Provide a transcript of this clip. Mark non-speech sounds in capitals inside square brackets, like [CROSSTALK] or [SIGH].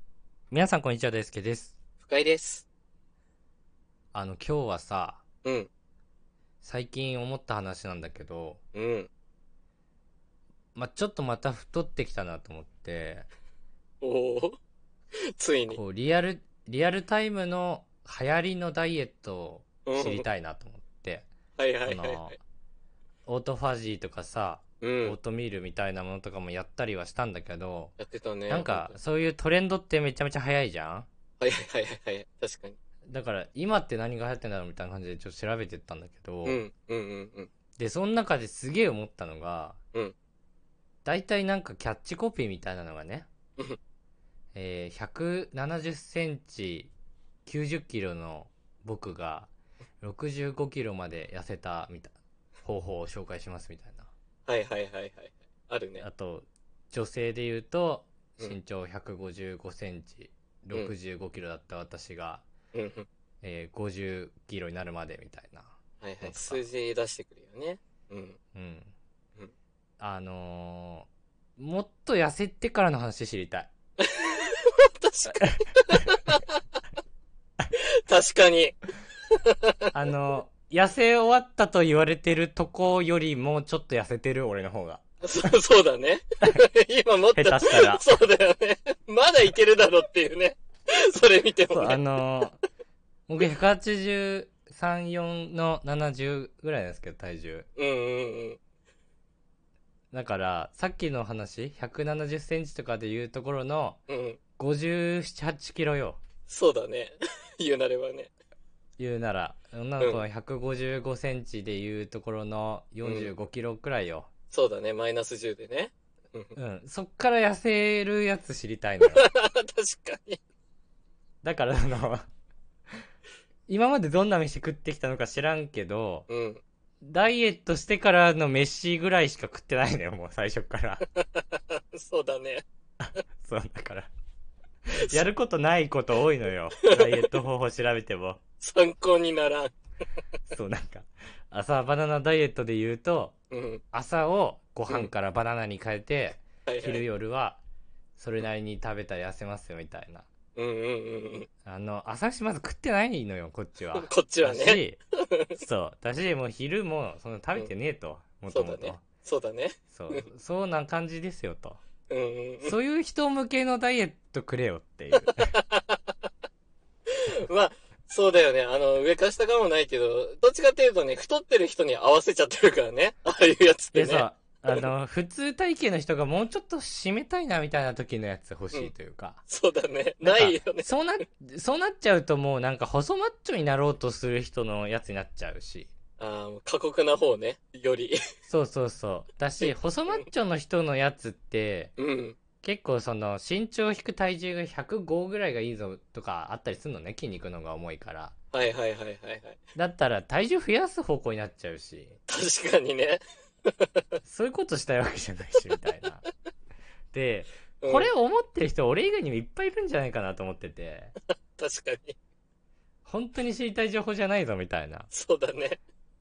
皆さんこんにちは、大輔です。深井です。あの、今日はさ、うん。最近思った話なんだけど、うん。まあ、ちょっとまた太ってきたなと思って、おお。ついに。こう、リアル、リアルタイムの流行りのダイエットを知りたいなと思って、はいはいそはいのはい。、オートファジーとかさ、うオんー。トミールみたいなものとかもやったりはしたんだけど、やってたね。なんか、そういうトレンドってめちゃめちゃ早いじゃんはいはいはいはい。確かに。だから、今って何が流行ってんだろうみたいな感じでちょっと調べてったんだけど、うん。うんうんうん。で、その中ですげえ思ったのが、うん大体なんかキャッチコピーみたいなのがねうん、えー、170センチ90キロの僕が65キロまで痩せたみたいな方法を紹介しますみたいはいはいはいはい。あるねな。。あと、女性で言うと、うん身長155センチ、ん65キロだった私が、うんうん。えー、50キロになるまでみたいな。はいはなんい。か数字出してくるよね。 [LAUGHS] うん。うんうん。あのー、もっと痩せてからの話知り [LAUGHS] たい。確かに。確かに。あの、痩せ終わったと言われてるとこよりもちょっと痩せてる俺の方が。そう、そう [LAUGHS] だね。今もっと。下手したらそうだよね。まだいけるだろっていうね。それ見てそもう、あね。のー、僕183、4の70ぐらいなんですけど、体重。うんうんうん。だから、さっきの話、170センチとかで言うところの、うん。 57、8キロよ。そうだね。言うなればね。言うなら、女の子は155センチで言うところの45キロくらいよ。そうだね。マイナス10でね。うんうん。そっから痩せるやつ知りたいのよ。 [LAUGHS] 確かに。だからあの、今までどんな飯食ってきたのか知らんけど、うん。ダイエットしてからの飯ぐらいしか食ってないのよ、もう最初から。そうだね。そう、だから。やることないこと多いのよ。ダイエット方法調べても。参考にならん。そう、なんか、朝バナナダイエットで言うと、うん。朝をご飯からバナナに変えて、はいは昼い。夜はそれなりに食べたら痩せますよ、みたいな。うんうんうんあの、朝飯まず食ってないのよ、こっちうはん。。こっちはだね。 [LAUGHS] しそう。だし、もう昼も、その食べてねえと、もともそうだとね。そうだね。そう。そうな感じですよと。うんうんそういう人向けのダイエットくれよ [LAUGHS] っていう。うん。まあ、そうだよね。あの、上か下かもないけど、どっちかっていうとね、太ってる人に合わせちゃってるからね。 [LAUGHS] ああいうやつっでてね。さ、あの、普通体型の人がもうちょっと締めたいなみたいな時のやつ欲しいというか。そうだね。ないよなんかね。そうな、そうなっちゃうともうなんか細マッチョになろうとする人のやつになっちゃうし。ああ、もう過酷な方ね。より。そうそうそう。だし、細マッチョの人のやつって、 [LAUGHS] うん。結構その身長引く体重が105ぐらいがいいぞとかあったりするのね筋肉の方が重いからはいはいはいはいはい。だったら体重増やす方向になっちゃうし確かにね。そういうことしたいわけじゃないしみたいなでうんこれを思ってる人俺以外にもいっぱいいるんじゃないかなと思ってて確かに。本当に知りたい情報じゃないぞみたいなそうだね。 [LAUGHS]